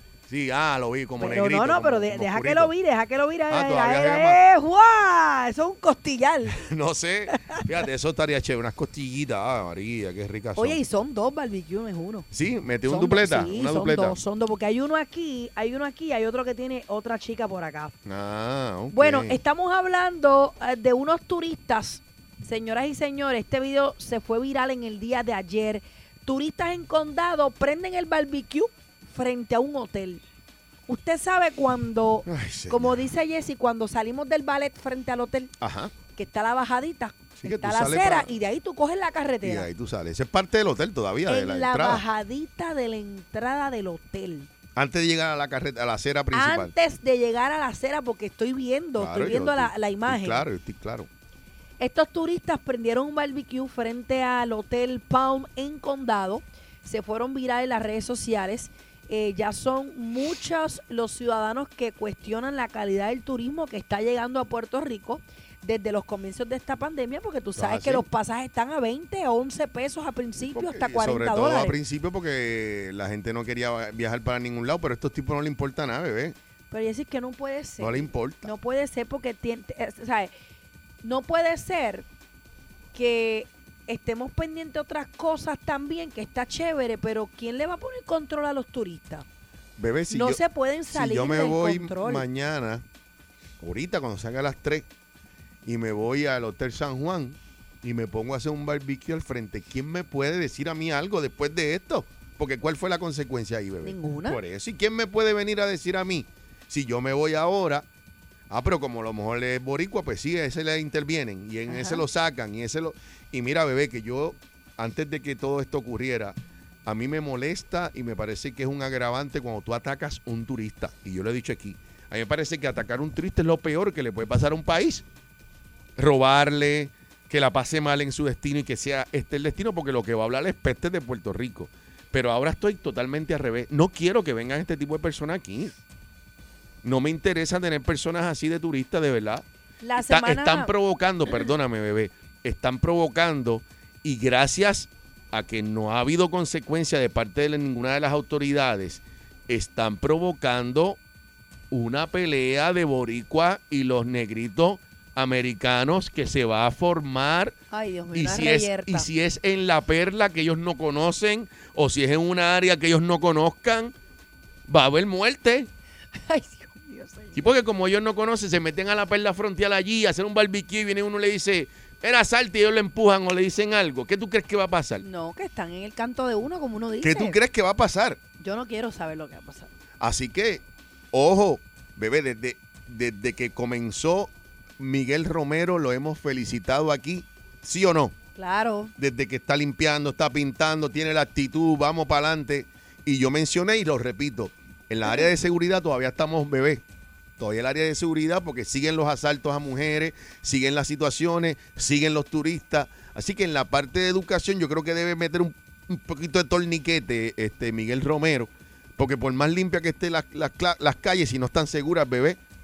Sí, ah, lo vi como Pero negrito. no, no, como- pero de- como deja que oscurito. lo mire, deja que lo mire. eh, Ah, todavía se eh, llama. eh, ¡guau! Eso es un costillar. No sé. Fíjate, eso estaría chévere. Unas costillitas. Ah, María, qué rica son. Oye, y son dos barbecue, es uno. sí, metí un Son dupleta. dos, sí, una son dupleta. dos, son dos, porque hay uno aquí, hay uno aquí, hay otro que tiene otra chica por acá. Ah, ok. Bueno, estamos hablando eh, de unos turistas, señoras y señores, este video se fue viral en el día de ayer. Turistas en condado prenden el barbecue frente a un hotel. Usted sabe cuando, Ay, señor. como dice Jesse, cuando salimos del ballet frente al hotel, Ajá. que está la bajadita, Sí, que está tú la sales acera para- y de ahí tú coges la Y carretera. ahí tú sales. Esa es parte del hotel todavía, de en la, la, entrada. bajadita de la entrada del hotel. Antes de llegar a la carreta, a la acera principal. Antes de llegar a la acera, porque estoy viendo, Claro, estoy yo viendo la, estoy- la estoy imagen. Claro, yo estoy claro. Estos turistas prendieron un barbecue frente al Hotel Palm en Condado. Se fueron virales en las redes sociales. Eh, ya son muchos los ciudadanos que cuestionan la calidad del turismo que está llegando a Puerto Rico desde los comienzos de esta pandemia, porque tú Eso es sabes que así. los pasajes están a 20, 11 pesos a principio, Porque- hasta y 40 sobre todo dólares. al principio porque la gente no quería viajar para ningún lado, pero a estos tipos no le importa nada, bebé. Pero decir que no puede ser. No le importa. No puede ser porque tiene, eh, o sea, no puede ser que estemos pendientes de otras cosas también, que está chévere, pero ¿quién le va a poner control a los turistas? Bebé, si no yo, se pueden salir si yo me del voy control. mañana, ahorita cuando salga a las 3, y me voy al Hotel San Juan y me pongo a hacer un barbecue al frente, ¿quién me puede decir a mí algo después de esto? Porque ¿cuál fue la consecuencia ahí, bebé? Ninguna. Por eso, ¿y quién me puede venir a decir a mí? Si yo me voy ahora Ah, pero como a lo mejor es boricua, pues sí, a ese le intervienen y en ese lo sacan y ese lo... Y mira, bebé, que yo, antes de que todo esto ocurriera, a mí me molesta y me parece que es un agravante cuando tú atacas un turista. Y yo lo he dicho aquí. A mí me parece que atacar un turista es lo peor que le puede pasar a un país. Robarle, que la pase mal en su destino y que sea este el destino, porque lo que va a hablar es peste de Puerto Rico. Pero ahora estoy totalmente al revés. No quiero que vengan este tipo de personas aquí. No me interesa tener personas así de turistas, de verdad. La Está- semana- Están provocando, perdóname, bebé, están provocando y gracias a que no ha habido consecuencia de parte de la- ninguna de las autoridades, están provocando una pelea de boricua y los negritos americanos que se va a formar Ay, Dios mío, y una si, es, reyerta. y si es en la perla que ellos no conocen o si es en una área que ellos no conozcan, va a haber muerte. Ay, Dios mío, Sí, porque como ellos no conocen, se meten a la perla frontal allí, a hacer un barbecue y viene uno y le dice, era salte y ellos le empujan o le dicen algo. ¿Qué tú crees que va a pasar? No, que están en el canto de uno, como uno dice. ¿Qué tú crees que va a pasar? Yo no quiero saber lo que va a pasar. Así que, ojo, bebé, desde, desde que comenzó Miguel Romero lo hemos felicitado aquí, ¿sí o no? Claro. desde que está limpiando, está pintando, tiene la actitud, vamos para adelante. Y yo mencioné y lo repito, en la área de seguridad todavía estamos bebés. Todavía el área de seguridad porque siguen los asaltos a mujeres, siguen las situaciones, siguen los turistas. Así que en la parte de educación yo creo que debe meter un, un poquito de torniquete este Miguel Romero. Porque por más limpia que estén las, las cla- las calles, si no están seguras, bebé,